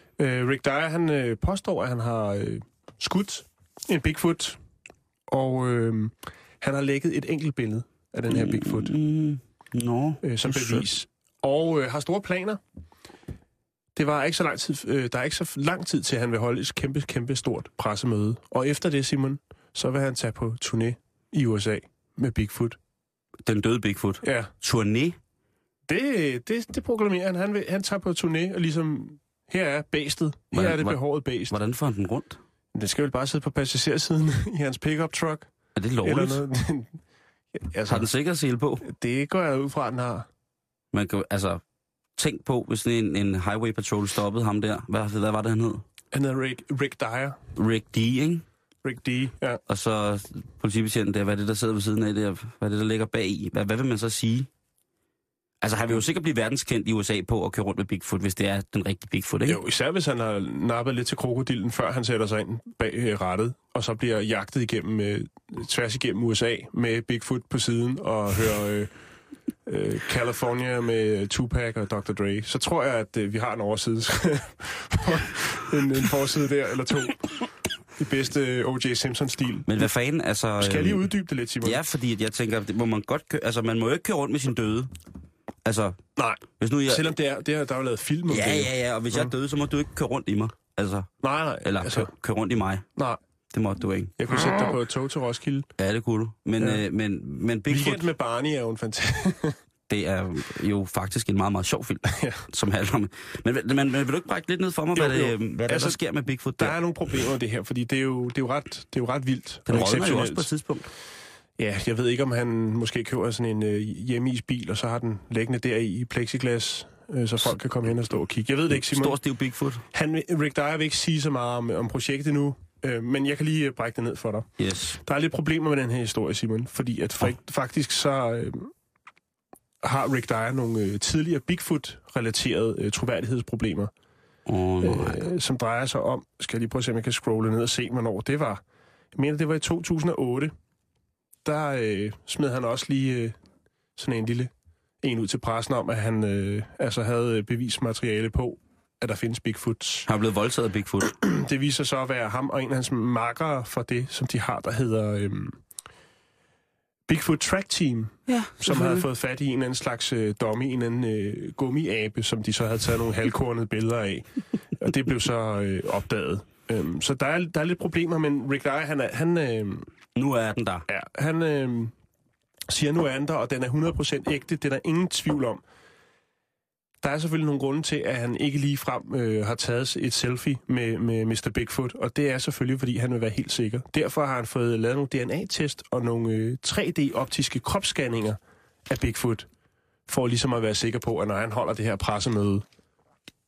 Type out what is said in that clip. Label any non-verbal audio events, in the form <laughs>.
Ja. Øh, Rick Dyer, han øh, påstår, at han har øh, skudt en Bigfoot, og øh, han har lægget et enkelt billede af den her Bigfoot. Mm. Nå. øh, som Det er bevis. Og øh, har store planer. Det var ikke så lang tid, øh, der er ikke så lang tid til, at han vil holde et kæmpe, kæmpe stort pressemøde. Og efter det, Simon, så vil han tage på turné i USA med Bigfoot. Den døde Bigfoot. Ja, Turné. det, det, det proklamerer han. Han, vil, han tager på turné og ligesom, her er bæstet. Her Hvordan- er det hvor- behåret bæst. Hvordan får han den rundt? Den skal vel bare sidde på passagersiden <laughs> i hans pickup truck. Er det lovligt? Eller noget. <laughs> Har den altså, sikkerhedssele på? det går jeg ud fra, at den har. Man kan, altså, tænk på, hvis sådan en, en highway patrol stoppede ham der. Hvad, hvad var det, han hed? Han hedder Rick, Rick Dyer. Rick D, ikke? Rick D. Ja. Og så politibetjenten der, hvad er det, der sidder ved siden af det? Hvad er det, der ligger bag i? Hvad, hvad vil man så sige? Altså, han vil jo sikkert blive verdenskendt i USA på at køre rundt med Bigfoot, hvis det er den rigtige Bigfoot, ikke? Jo, især hvis han har nappet lidt til krokodillen, før han sætter sig ind bag øh, rattet, og så bliver jagtet igennem, øh, tværs igennem USA med Bigfoot på siden og hører øh, øh, California med Tupac og Dr. Dre. Så tror jeg, at øh, vi har en overside. <laughs> en, en forside der, eller to. I bedste øh, O.J. Simpson-stil. Men hvad fanden, altså... Skal jeg lige øhm, uddybe det lidt, Simon? Ja, fordi at jeg tænker, det må man godt køre, altså man må jo ikke køre rundt med sin døde. Altså, Nej, hvis nu jeg... selvom det er, det er, der er jo lavet film om Ja, det. ja, ja, og hvis jeg er døde, så må du ikke køre rundt i mig. Altså, Nej, nej. eller altså. altså, køre, køre rundt i mig. nej. Det må du ikke. Jeg kunne sætte dig på et tog til Roskilde. Ja, det kunne du. Men, ja. øh, men, men Bigfoot, Weekend med Barney er jo en fantastisk... det er jo faktisk en meget, meget sjov <laughs> film, ja. som handler om... Men, men, men vil du ikke brække lidt ned for mig, Jo, jo, hvad, det, jo. øh, hvad altså, Altså, der sker med Bigfoot <laughs> Der der? er nogle problemer med det her, fordi det er jo, det er jo, ret, det er jo ret vildt. Den og rådner jo også exceptionelt. på et tidspunkt. Ja, jeg ved ikke, om han måske køber sådan en øh, hjemmeisbil, og så har den læggende der i, i plexiglas, øh, så folk kan komme hen og stå og kigge. Jeg ved det ikke, Simon. Stor stiv Bigfoot. Han, vil- Rick Dyer vil ikke sige så meget om, om projektet nu, øh, men jeg kan lige øh, brække det ned for dig. Yes. Der er lidt problemer med den her historie, Simon, fordi at fakt, faktisk så øh, har Rick Dyer nogle øh, tidligere Bigfoot-relaterede øh, troværdighedsproblemer. Oh, nej. øh, som drejer sig om, skal jeg lige prøve at se, om jeg kan scrolle ned og se, hvornår det var. Jeg mener, det var i 2008. Der øh, smed han også lige øh, sådan en lille en ud til pressen om, at han øh, altså havde øh, bevismateriale på, at der findes Bigfoots. Han er blevet voldtaget af Bigfoot. Det viser sig så at være ham og en af hans makkere for det, som de har, der hedder øh, Bigfoot Track Team, ja, som havde fået fat i en eller anden slags øh, dummy, en eller anden øh, gummiabe, som de så havde taget nogle halvkornede billeder af. Og det blev så øh, opdaget. Øhm, så der er, der er lidt problemer, men Rick Dyer, han, er, han, øh, Nu er den der. ja, han øh, siger, nu er han der, og den er 100% ægte. Det er der ingen tvivl om. Der er selvfølgelig nogle grunde til, at han ikke lige frem øh, har taget et selfie med, med Mr. Bigfoot, og det er selvfølgelig, fordi han vil være helt sikker. Derfor har han fået lavet nogle DNA-test og nogle øh, 3D-optiske kropsscanninger af Bigfoot, for ligesom at være sikker på, at når han holder det her pressemøde,